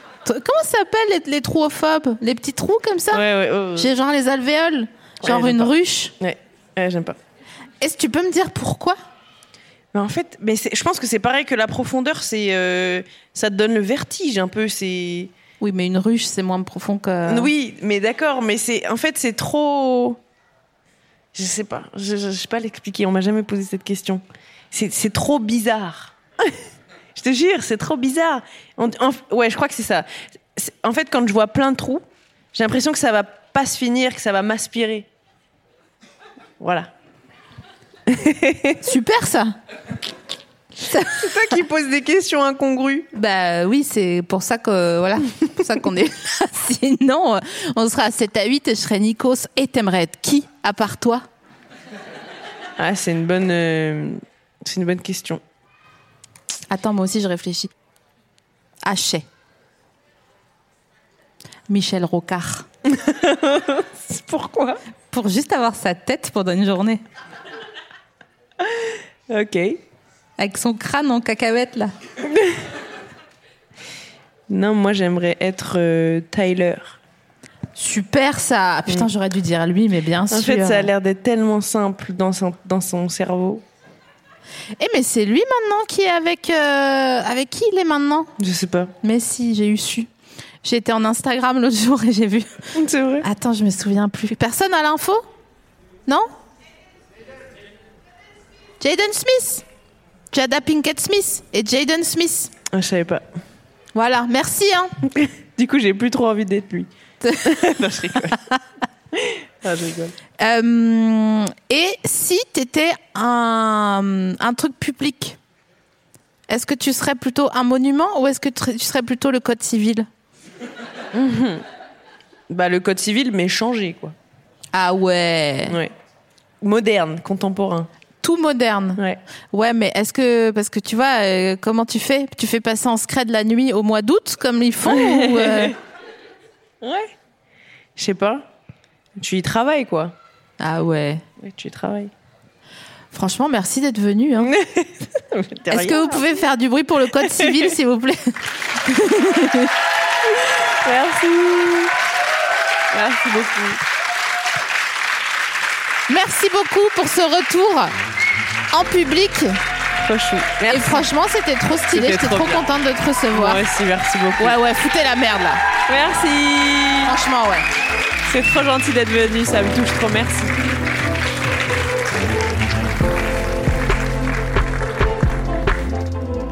T- Comment ça s'appelle les, les trouophobes Les petits trous comme Ouais, ça ouais, ouais, ouais. Ah. J'ai genre les alvéoles, genre j'aime une pas. ruche. Ouais, ouais, j'aime pas. Est-ce que tu peux me dire pourquoi Mais en fait, mais c'est- je pense que c'est pareil que la profondeur, c'est euh, ça te donne le vertige un peu. C'est Oui, mais une ruche c'est moins profond que oui, mais d'accord, mais c'est en fait c'est trop. Je sais pas, je, je- je sais pas l'expliquer. On m'a jamais posé cette question. C'est c'est trop bizarre. je te jure, c'est trop bizarre. En- en- ouais, je crois que c'est ça. C'est- En fait, quand je vois plein de trous, j'ai l'impression que ça va pas se finir, que ça va m'aspirer. Voilà. Super ça. C'est toi qui poses des questions incongrues. Bah oui, c'est pour ça que voilà, c'est pour ça qu'on est là. Sinon, euh, on sera à 7 à 8 et je serai Nikos et t'aimerais être qui à part toi Ah, c'est une bonne, euh, c'est une bonne question. Attends, moi aussi je réfléchis. Hachet. Michel Rocard. Pourquoi Pour juste avoir sa tête pendant une journée. Ok. Avec son crâne en cacahuète là. Non, moi j'aimerais être euh, Tyler. Super ça. Putain, j'aurais dû dire lui, mais bien En sûr. fait, ça a l'air d'être tellement simple dans son, dans son cerveau. Eh mais c'est lui maintenant qui est avec euh, avec qui il est maintenant Je sais pas. Mais si, j'ai eu su. J'étais en Instagram l'autre jour et j'ai vu. C'est vrai. Attends, je me souviens plus. Personne à l'info Non Jaden Smith Jada Pinkett Smith et Jaden Smith. Ah, je savais pas. Voilà, merci. Hein. Du coup, j'ai plus trop envie d'être lui. non, je rigole. Ah, je rigole. Euh, et si t'étais un, un truc public, est-ce que tu serais plutôt un monument ou est-ce que tu tu serais plutôt le code civil Bah, le code civil, mais changé, quoi. Ah ouais, Ouais. Moderne, contemporain. tout moderne. Ouais. Ouais, mais est-ce que parce que tu vois euh, comment tu fais Tu fais passer en secret de la nuit au mois d'août comme ils font ou, euh, Ouais. Je sais pas. Tu y travailles, quoi. Ah ouais. Ouais, tu y travailles. Franchement, merci d'être venu. hein. T'es Est-ce que rien. vous pouvez faire du bruit pour le code civil, s'il vous plaît Merci. Merci beaucoup. Merci beaucoup pour ce retour en public. Trop chou. Et Merci. franchement, c'était trop stylé. C'était J'étais trop trop bien. contente de te recevoir. Moi aussi, merci beaucoup. Ouais, ouais, foutez la merde là. Merci. Franchement, ouais. C'est trop gentil d'être venu, ça me touche trop. Merci.